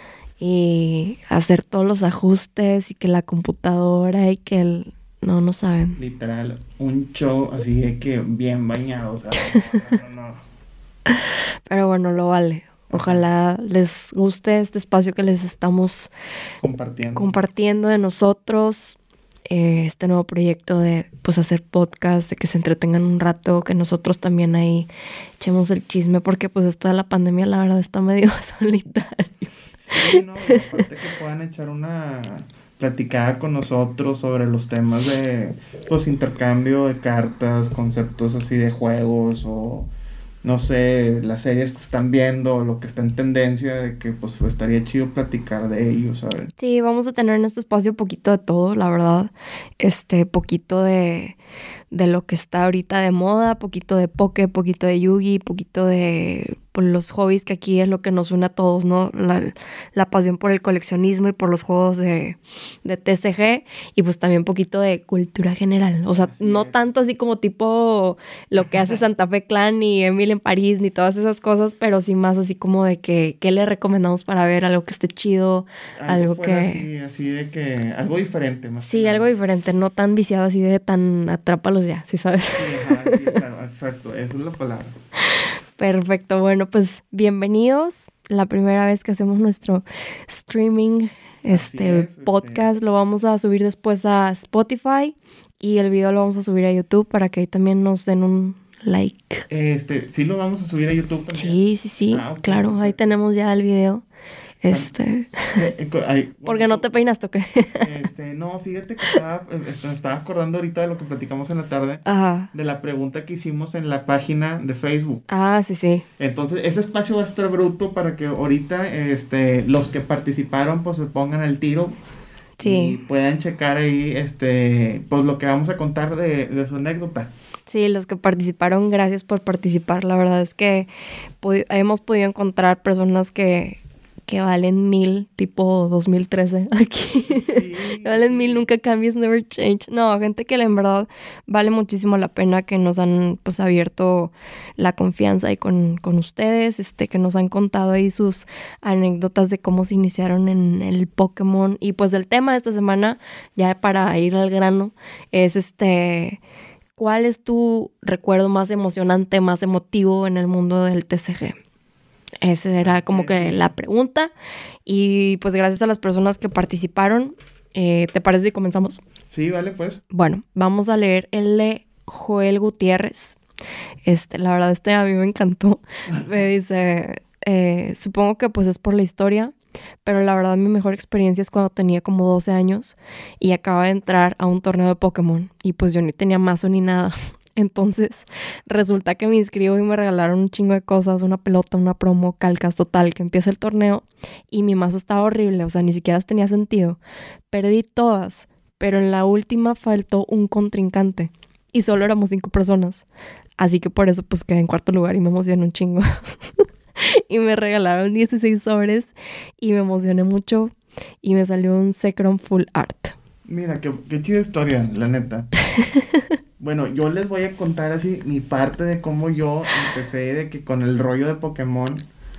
y hacer todos los ajustes y que la computadora y que el... No, no saben. Literal, un show así de que bien bañado, o sea, no, no, no. Pero bueno, lo vale. Ojalá les guste este espacio que les estamos Compartiendo. compartiendo de nosotros. eh, este nuevo proyecto de pues hacer podcast, de que se entretengan un rato, que nosotros también ahí echemos el chisme, porque pues esto de la pandemia la verdad está medio solitario. Sí, no, aparte que puedan echar una platicada con nosotros sobre los temas de pues intercambio de cartas, conceptos así de juegos o no sé, las series que están viendo, lo que está en tendencia, de que pues estaría chido platicar de ellos, ¿sabes? Sí, vamos a tener en este espacio poquito de todo, la verdad. Este, poquito de, de lo que está ahorita de moda, poquito de poke, poquito de yugi, poquito de pues, los hobbies que aquí es lo que nos une a todos, ¿no? La, la pasión por el coleccionismo y por los juegos de, de TCG y pues también poquito de cultura general. O sea, Así no es. tanto así como tipo lo que hace Santa Fe Clan ni Emil en París ni todas esas cosas, pero sí más así como de que qué le recomendamos para ver algo que esté chido, algo fuera que... Así, así de que, algo diferente más. Sí, nada. algo diferente, no tan viciado así de tan atrápalos ya, ¿sí sabes? Sí, ajá, sí, claro, exacto, esa es la palabra. Perfecto, bueno, pues bienvenidos. La primera vez que hacemos nuestro streaming, este es, este. podcast, lo vamos a subir después a Spotify y el video lo vamos a subir a YouTube para que ahí también nos den un like. Este, sí lo vamos a subir a YouTube también. Sí, sí, sí, Ah, claro, ahí tenemos ya el video. Este, ay, porque no te peinaste, ¿o qué? Este, no, fíjate que estaba, eh, este, me estaba acordando ahorita de lo que platicamos en la tarde, Ajá. de la pregunta que hicimos en la página de Facebook. Ah, sí, sí. Entonces, ese espacio va a estar bruto para que ahorita este, los que participaron pues se pongan al tiro y Sí. puedan checar ahí este, pues lo que vamos a contar de, de su anécdota. Sí, los que participaron, gracias por participar. La verdad es que hemos podido encontrar personas que, que valen mil, tipo 2013 aquí. valen mil, nunca cambies, never change. No, gente que en verdad vale muchísimo la pena, que nos han pues abierto la confianza ahí con, con ustedes, este, que nos han contado ahí sus anécdotas de cómo se iniciaron en el Pokémon. Y pues el tema de esta semana, ya para ir al grano, es este... ¿Cuál es tu recuerdo más emocionante, más emotivo en el mundo del TCG? Esa era como que la pregunta. Y pues gracias a las personas que participaron, eh, ¿te parece si comenzamos? Sí, vale, pues. Bueno, vamos a leer el de Joel Gutiérrez. Este, la verdad, este a mí me encantó. Me dice, eh, supongo que pues es por la historia, pero la verdad mi mejor experiencia es cuando tenía como 12 años y acaba de entrar a un torneo de Pokémon y pues yo ni tenía mazo ni nada. Entonces resulta que me inscribo y me regalaron un chingo de cosas, una pelota, una promo, calcas, total, que empieza el torneo y mi mazo estaba horrible, o sea, ni siquiera tenía sentido. Perdí todas, pero en la última faltó un contrincante y solo éramos cinco personas. Así que por eso pues quedé en cuarto lugar y me emocioné un chingo. y me regalaron 16 sobres y me emocioné mucho y me salió un Secron Full Art. Mira, qué, qué chida historia, la neta. Bueno, yo les voy a contar así mi parte de cómo yo empecé de que con el rollo de Pokémon.